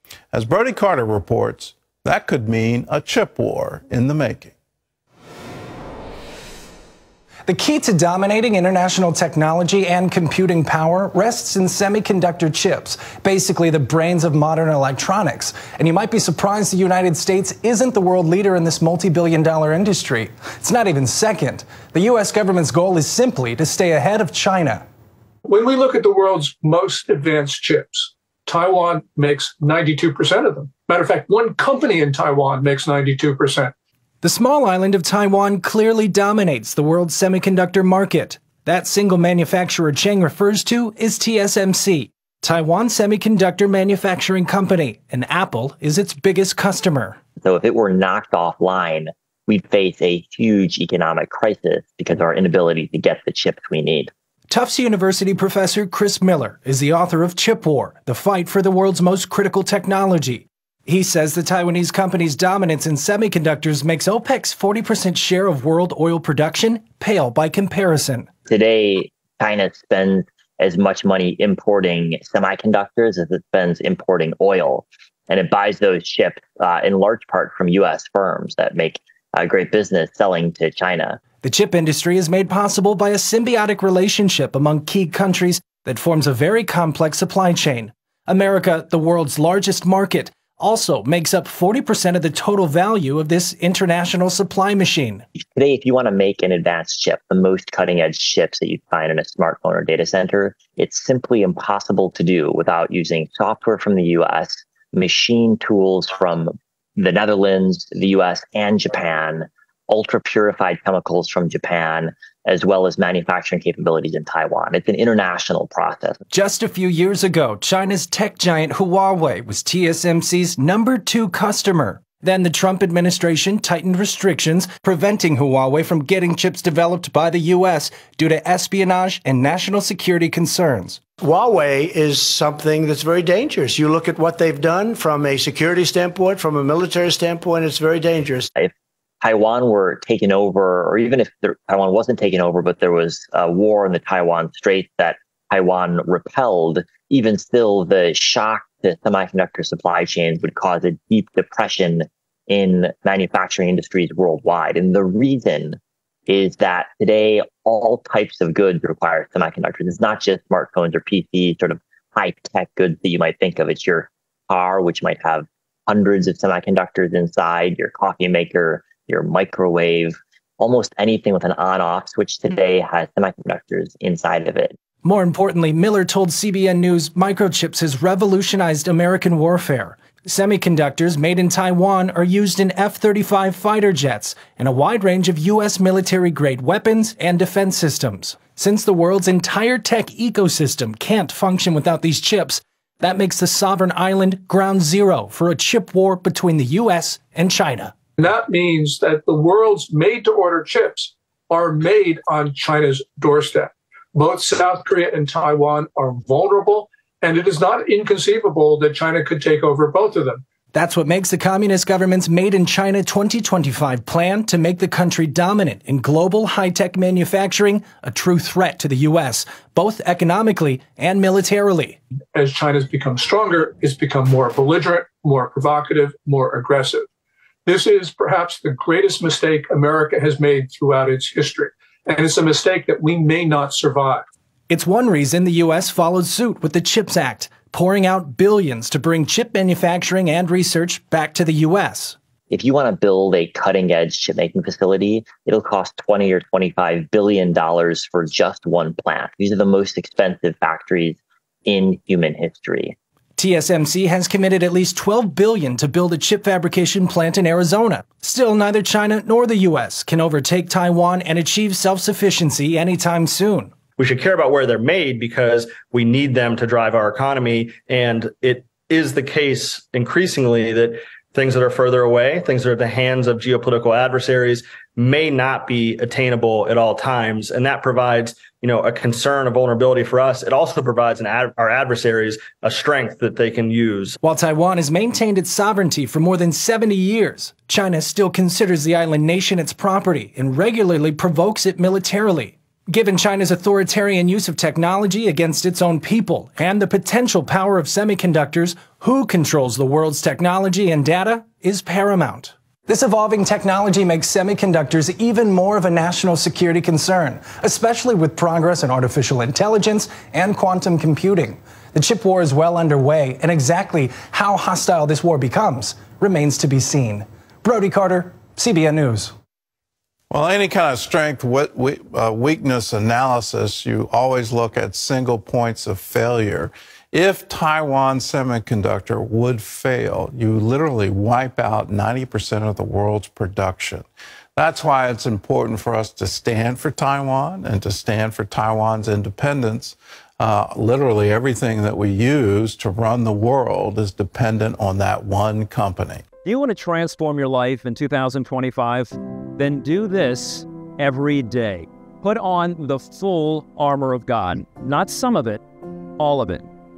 As Brody Carter reports, that could mean a chip war in the making. The key to dominating international technology and computing power rests in semiconductor chips, basically the brains of modern electronics. And you might be surprised the United States isn't the world leader in this multi billion dollar industry. It's not even second. The U.S. government's goal is simply to stay ahead of China. When we look at the world's most advanced chips, Taiwan makes 92% of them. Matter of fact, one company in Taiwan makes 92%. The small island of Taiwan clearly dominates the world's semiconductor market. That single manufacturer Cheng refers to is TSMC, Taiwan Semiconductor Manufacturing Company, and Apple is its biggest customer. So if it were knocked offline, we'd face a huge economic crisis because of our inability to get the chips we need. Tufts University professor Chris Miller is the author of Chip War, the fight for the world's most critical technology. He says the Taiwanese company's dominance in semiconductors makes OPEC's 40% share of world oil production pale by comparison. Today, China spends as much money importing semiconductors as it spends importing oil. And it buys those chips uh, in large part from US firms that make a great business selling to China. The chip industry is made possible by a symbiotic relationship among key countries that forms a very complex supply chain. America, the world's largest market, also makes up 40% of the total value of this international supply machine. Today, if you want to make an advanced chip, the most cutting edge chips that you find in a smartphone or data center, it's simply impossible to do without using software from the US, machine tools from the Netherlands, the US, and Japan, ultra purified chemicals from Japan, as well as manufacturing capabilities in Taiwan. It's an international process. Just a few years ago, China's tech giant Huawei was TSMC's number two customer. Then the Trump administration tightened restrictions, preventing Huawei from getting chips developed by the U.S. due to espionage and national security concerns. Huawei is something that's very dangerous. You look at what they've done from a security standpoint, from a military standpoint, it's very dangerous. If Taiwan were taken over, or even if there, Taiwan wasn't taken over, but there was a war in the Taiwan Strait that Taiwan repelled, even still, the shock to semiconductor supply chains would cause a deep depression in manufacturing industries worldwide. And the reason is that today all types of goods require semiconductors. It's not just smartphones or PCs, sort of high tech goods that you might think of. It's your car, which might have hundreds of semiconductors inside, your coffee maker, your microwave, almost anything with an on off switch today has semiconductors inside of it. More importantly, Miller told CBN News microchips has revolutionized American warfare. Semiconductors made in Taiwan are used in F 35 fighter jets and a wide range of U.S. military grade weapons and defense systems. Since the world's entire tech ecosystem can't function without these chips, that makes the sovereign island ground zero for a chip war between the U.S. and China. And that means that the world's made to order chips are made on China's doorstep. Both South Korea and Taiwan are vulnerable, and it is not inconceivable that China could take over both of them. That's what makes the Communist government's Made in China 2025 plan to make the country dominant in global high tech manufacturing a true threat to the U.S., both economically and militarily. As China's become stronger, it's become more belligerent, more provocative, more aggressive. This is perhaps the greatest mistake America has made throughout its history. And it's a mistake that we may not survive. It's one reason the U.S. followed suit with the CHIPS Act, pouring out billions to bring chip manufacturing and research back to the U.S. If you want to build a cutting edge chip making facility, it'll cost 20 or 25 billion dollars for just one plant. These are the most expensive factories in human history. TSMC has committed at least 12 billion to build a chip fabrication plant in Arizona. Still, neither China nor the US can overtake Taiwan and achieve self-sufficiency anytime soon. We should care about where they're made because we need them to drive our economy and it is the case increasingly that things that are further away, things that are at the hands of geopolitical adversaries, may not be attainable at all times. And that provides, you know, a concern, a vulnerability for us. It also provides ad- our adversaries a strength that they can use. While Taiwan has maintained its sovereignty for more than 70 years, China still considers the island nation its property and regularly provokes it militarily. Given China's authoritarian use of technology against its own people and the potential power of semiconductors, who controls the world's technology and data is paramount. This evolving technology makes semiconductors even more of a national security concern, especially with progress in artificial intelligence and quantum computing. The chip war is well underway, and exactly how hostile this war becomes remains to be seen. Brody Carter, CBN News. Well, any kind of strength uh, weakness analysis, you always look at single points of failure. If Taiwan Semiconductor would fail, you literally wipe out 90% of the world's production. That's why it's important for us to stand for Taiwan and to stand for Taiwan's independence. Uh, literally everything that we use to run the world is dependent on that one company. Do you want to transform your life in 2025? Then do this every day. Put on the full armor of God, not some of it, all of it